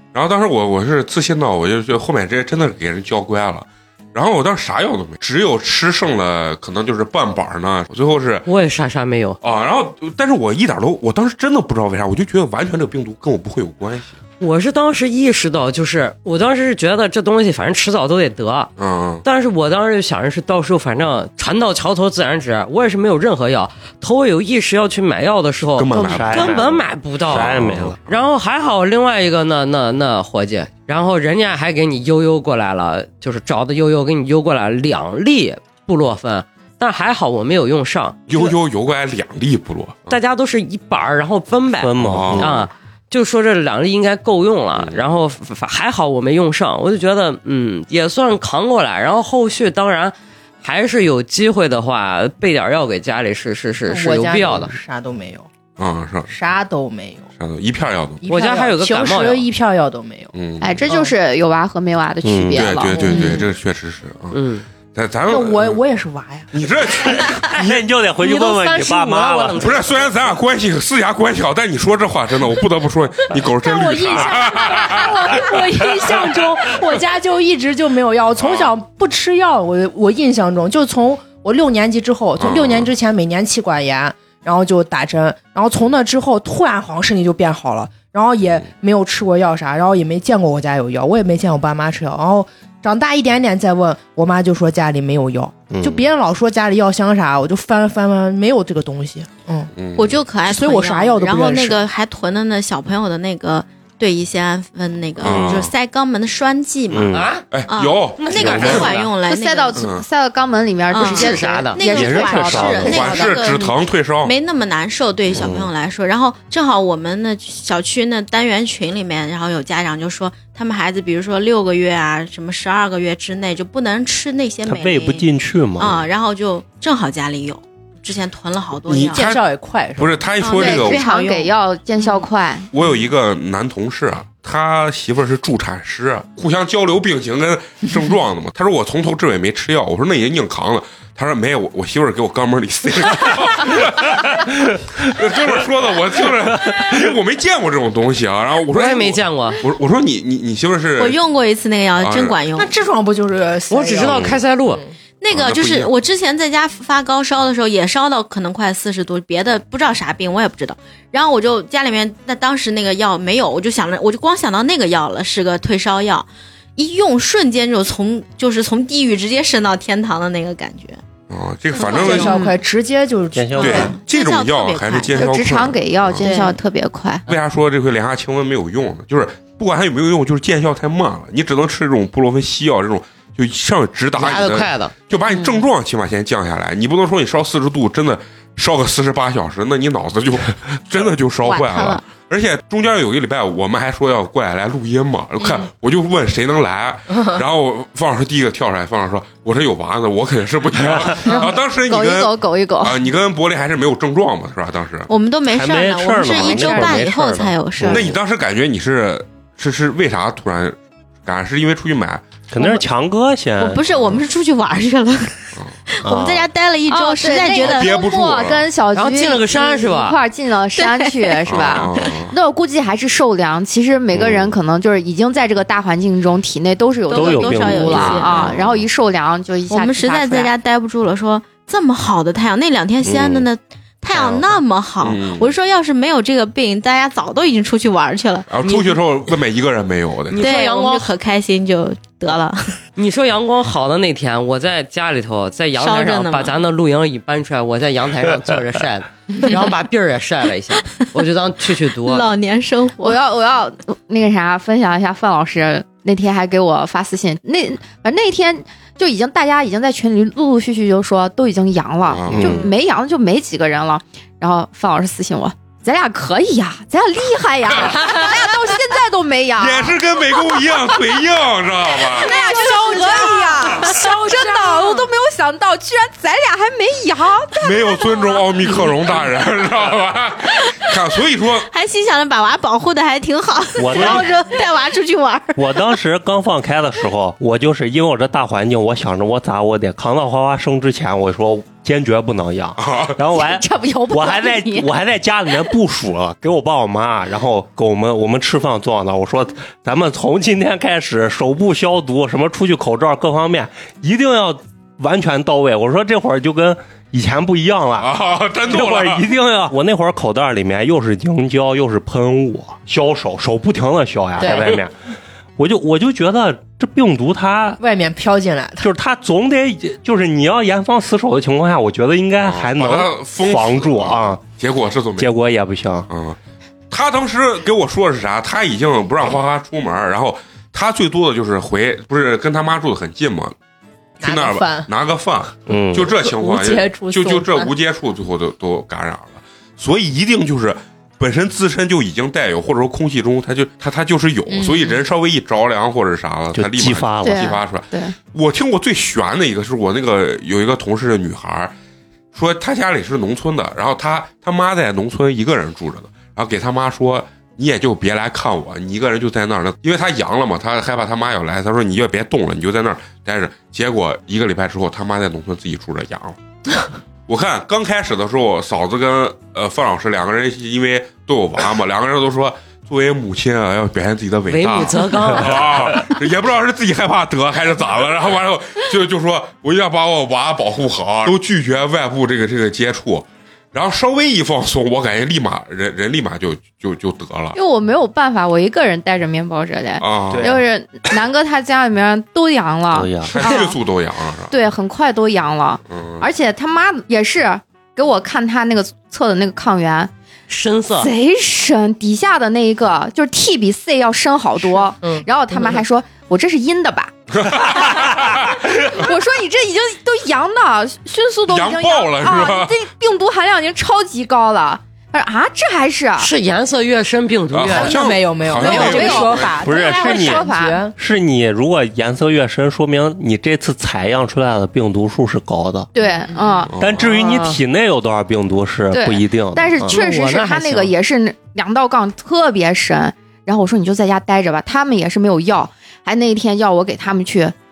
然后当时我我是自信到，我就觉得后面这真的给人教乖了。然后我当时啥药都没，只有吃剩了可能就是半板儿呢。我最后是我也啥啥没有，啊，然后但是我一点都，我当时真的不知道为啥，我就觉得完全这个病毒跟我不会有关系。我是当时意识到，就是我当时是觉得这东西反正迟早都得得，嗯，但是我当时就想着是到时候反正船到桥头自然直，我也是没有任何药，头我有意识要去买药的时候，根本根买不啥也根本买不到，啥也没了。然后还好，另外一个那那那伙计，然后人家还给你悠悠过来了，就是找的悠悠给你悠过来两粒布洛芬，但还好我没有用上，悠悠游过来两粒部落，大家都是一板儿，然后分呗，分嘛，哦啊，就说这两粒应该够用了，嗯然后反反还好我没用上，我就觉得嗯也算扛过来，然后后续当然还是有机会的话备点药给嗯家里是是是是我有家必要就的，啥都没有，嗯，是啥都没有。啥的，一片药都，一我片家还药有个感冒药平时一片药都没有。嗯，哎，这就是有娃和没娃的区别对了。对对对，嗯这个确实是啊，嗯。咱咱那我我也是娃呀，你这那你就得回去你问都问三你十五爸妈嗯我怎么不是，虽然咱俩关系私下关系好，但你说这话真的，我不得不说你狗是真但我绿印象， 茶。我我印象中，我家就一直就没有药，我从啊小不吃药。我我印象中，就从我六年级之后，从六啊年之前每年气管炎，然后就打针，然后从那之后突然好像身体就变好了，然后嗯也没有吃过药啥，然后也没见过我家有药，我也没见我爸妈吃药，然后。长大一点点再问我妈，就说家里没有药，嗯就别人老说家里药箱啥，我就翻翻翻，没有这个东西。嗯，嗯我就可爱囤所以我啥药都不然愿意后那吃个还囤的那小朋友的那个对乙酰氨酚那个啊就是塞肛门的栓剂嘛，嗯啊，哎啊有那个有很的管用了，就那塞个到嗯塞到肛门里面，嗯直接是啥的直那接个也是缓退烧释的那个啊管那是个止疼退烧，没那么难受，对于小嗯朋友来说。然后正好我们那小区那单元群里面，然后有家长就说，他们孩子比如说六个月啊，什么十二个月之内就不能吃那些他美喂不林进去嘛。啊、然后就正好家里有，之前囤了好多你药。看见效也快，是吧？不是他一说嗯这个嗯啊对，我非对，常给药见效快。我有一个男同事啊，他媳妇儿是助产师，啊互相交流病情跟症状的嘛。他说我从头至尾没吃药，我说那也硬扛了。他说没有，我我媳妇儿给我肛门里塞了药， 这么说的，我听着，因为我没见过这种东西啊。然后我我说也没，见过，哎我我我说你你你媳妇儿是我用过一次那个药啊，真管用那。痔疮不就是塞药我吗？只知道开塞露，那啊个那不就一是样我之前在家发高烧的时候，也烧到可能快四十度，别的不知道啥病，我也不知道。然后我就家里面那当时那个药没有，我就想着我就光想到那个药了，是个退烧药，一用瞬间就从就是从地狱直接升到天堂的那个感觉。啊，这个反正见效嗯快，直接就是见效对快这种药还是见效就快。职场给药见效对特别快，为啥说这回连下清瘟没有用呢？就是不管它有没有用，就是见效太慢了。你只能吃这种布洛芬西药，这种就上去直达来你的的快的，嗯就把你症状起码先降下来。你不能说你烧四十度，真的烧个四十八小时，那你脑 子就真的就烧坏晚了。而且中间有一礼拜，我们还说要过来来录音嘛，嗯看我就问谁能 来，然后方老师第一个跳出来，方老师说：“我这有娃子，我肯定是不行。” 然后当时你狗一跟狗，狗一狗啊、，你跟柏林还是没有症状嘛，是吧？当时，我们都没事儿呢，还没事儿呢我们是一周半以后才有嗯事儿那。你当时感觉你是是是为啥突然感染？是因为出去买？肯定是强哥先。我不是，我们是出去玩去 啊了，我们在家待了一周，哦实在对觉得那个憋周不住末了跟小然后菊进了个山是吧一块儿进了山去是吧？啊那我估计还是受凉。其实每个人可能就是已经在这个大环境中，体内都是有都病有多病少毒有一毒些了了啊。然后一受凉就一下我们实在在家待不住了，说这么好的太阳，那两天西安的那太阳那么好，嗯我是说要是没有这个病，大家早都已经出去玩去了。然后啊出去之后问每一个人没有我的，嗯你说对，阳我们光就可开心就得了。你说阳光好的那天，我在家里头，在阳台烧着呢上吗把咱的露营椅搬出来，我在阳台上坐着晒的，然后把篦儿也晒了一下，我就当去去毒。 老年生活我，要我要那个啥，分享一下范老师那天还给我发私信，那反正那天就已经大家已经在群里陆陆续续就说都已经阳了，嗯就没阳就没几个人了。然后范老师私信我，咱俩可以呀，咱俩厉害呀，咱俩到现在都没阳，也是跟美工一样嘴硬，知道吧？咱俩真的可以呀。真的，我都没有想到，居然咱俩还没阳。 没有尊重奥密克戎大 人，知道吧？看，所以说还心想着把娃保护的还挺好，我然后就带娃出去玩。我当时刚放开的时候， 我就是因为我这大环境，我想着我咋我得扛到花花生之前，我说坚决不能养。然后我 还这不由不得我还在你我还在家里面部署 了，给我爸我妈，然后给我们我们吃饭坐那，我说咱们从今天开始手部消毒，什么出去口罩各方面一定要完全到位。我说这会儿就跟以前不一样了。啊， 真这逗会了儿一定要，我那会儿口袋里面又是凝胶又是喷雾，消手手不停的消呀，对在外面，我就我就觉得这病毒它外面飘进来的，就是它总得就是你要严防死守的情况下，我觉得应该还把能它封死防住啊，结果是怎么？结果也不行。嗯，他当时给我说的是啥？他已经不让花花出门，然后他最多的就是回，不是跟他妈住的很近嘛，去那拿儿个吧饭，拿个饭，嗯，就这情况，无接触就就这送饭无接触，最后都都感染了，所以一定就是本身自身就已经带有，或者说空气中它就它它就是有，嗯所以人稍微一着凉或者啥了，就它立马激发了。对啊激发出来。对，我听过最悬的一个是我那个有一个同事的女孩儿，说她家里是农村的，然后她她妈在农村一个人住着呢，然后给她妈说。你也就别来看我，你一个人就在那儿呢，因为她阳了嘛，她害怕她妈要来，她说你也别动了，你就在那儿待着。结果一个礼拜之后，她妈在农村自己住着阳了。我看刚开始的时候，嫂子跟呃范老师两个人因为都有娃嘛，两个人都说作为母亲啊要表现自己的伟为大，母则刚 啊，啊，也不知道是自己害怕得还是咋了，然后完了就就说我一定要把我娃保护好，啊都拒绝外部这个这个接触，然后稍微一放松，我感觉立马人人立马就就就得了因为我没有办法，我一个人带着面包车的，啊，对就是南哥他家里面都阳了哎，呀，还迅速都阳了是吧？对，很快都阳了，嗯，而且他妈也是给我看他那个测的那个抗原，深色贼深，底下的那一个就是 T 比 C 要深好多。嗯，然后他妈还说：“我这是阴的吧？”我说：“你这已经都阳了，迅速都已经阳爆了是吧啊，这病毒含量已经超级高了。”他说：“啊，这还是 是颜色越深，病毒啊越好大。像没有没有好像没有这没个有说法，不是大家是会你说法感觉是你如果颜色越深，说明你这次采样出来的病毒数是高的。对，嗯，但至于你体内有多少病毒是对不一定的，但是嗯确实我是哦那还他那行个也是两道杠特别深。”然后我说：“你就在家待着吧。”他们也是没有药，还那一天要我给他们去